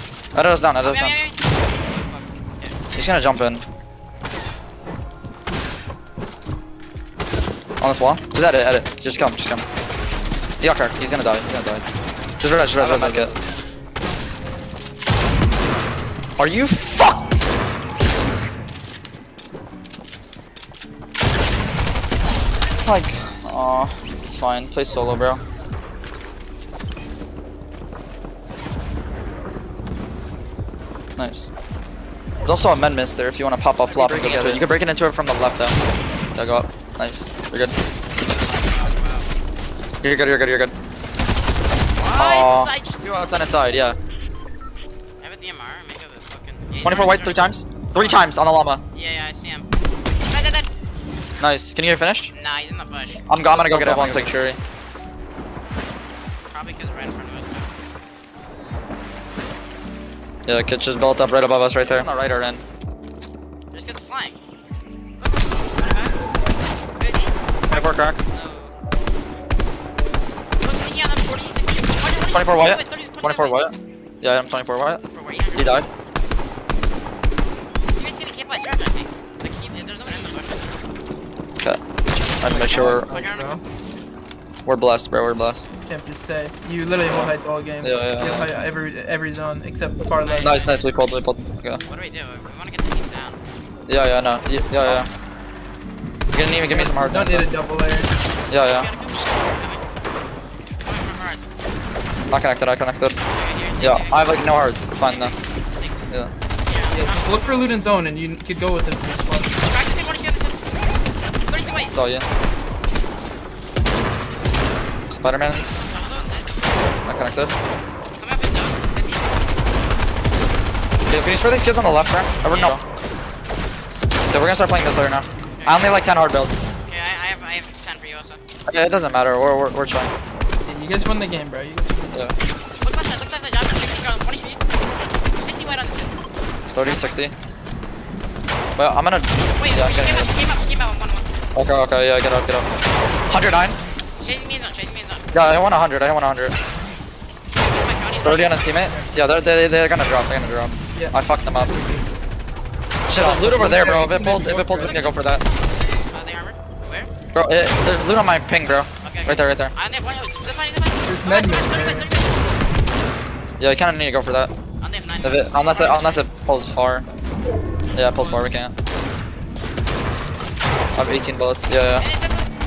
Edit us down, edit us down. yeah, yeah. Fuck. Okay. He's gonna jump in. On this wall. Just edit, edit. Just come, just come. He. He's gonna die. He's gonna die. Just res, just res, res, res, it. Are you fuck? Like, aw, it's fine. Play solo, bro. Nice. There's also a med mist there if you want to pop off flop and go into it. You can break it into it from the left though. Yeah, go up. Nice. You're good. You're good, you're good, you're good. Aw. What? I just. You're outside inside, yeah. I have a DMR. Make of fucking. Yeah, 24 white three running. times. Three times on the llama. Yeah, yeah, I see him. Dead, dead, dead. Nice. Can you get it finished? Nah, he's in the bush. I'm, I'm gonna go get it one take Shuri. Probably because we're in front of us. Yeah, kid just built up right above us right there. On the right or in. There's kids flying. Look, running back. Good D. 24 crack. Oh. Look, 24 white. 30, 30, 24 white. Yeah, I'm 24 white. For what, 800? He died. His teammate's getting hit by Surge, I think. Like, he, there's no one in the bush. Okay. I have to make sure Like, I bro. don't know. we're blessed, bro. We're blessed. Can't just stay. You literally hold height the whole game. Yeah, yeah, You hold yeah. every every zone except far left. Nice, nice. We pulled, we pulled. Okay. What do we do? We want to get the team down. Yeah, yeah, no. Yeah, yeah. yeah. You didn't even give me some hard Don't time. need a double layer. Yeah, yeah. Not connected, I connected. Here, here, Yeah. I have like no hearts. It's fine though. Yeah. Yeah, just look for loot in zone and you could go with it. for fun. Practicing one here, this one. 32 white. It's all you. Spider-Man. Not connected. Come up in zone. 50. Okay, can you spray these kids on the left, bro? Or no? Okay, we're gonna start playing this later now. I only have like 10 hard builds. Okay, I, I have I have 10 for you also. Okay, it doesn't matter. We're, we're, we're trying. Yeah, you guys win the game, bro. You guys win the Yeah. Look left side, look left side, Josh. Keep going, 20 for 60 white on this kid. 30, 60. Well, I'm gonna. Wait, Yeah, wait, okay. he came up, he came up, he came up 1 1. Okay, okay, yeah, get up, get up. 109. Chasing me in zone, chasing me in zone. Yeah, I want 100. I want 100. Where's my county? 30 on his teammate. Yeah, they're, they, they're gonna drop. They're gonna drop. Yeah. I fucked them up. Shit, there's loot over there, bro. If it pulls, if it pulls, we can go for that. Uh, they armored. Where? Bro, it, there's loot on my ping, bro. Okay, okay. Right there, right there. I have one. Oh, zip line, zip line. There's Come med come on, mist 30 there. Yeah, you kind of need to go for that. I only have 9. If it, unless it, unless it pulls far. Yeah, it pulls far. We can't. I have 18 bullets. Yeah, yeah.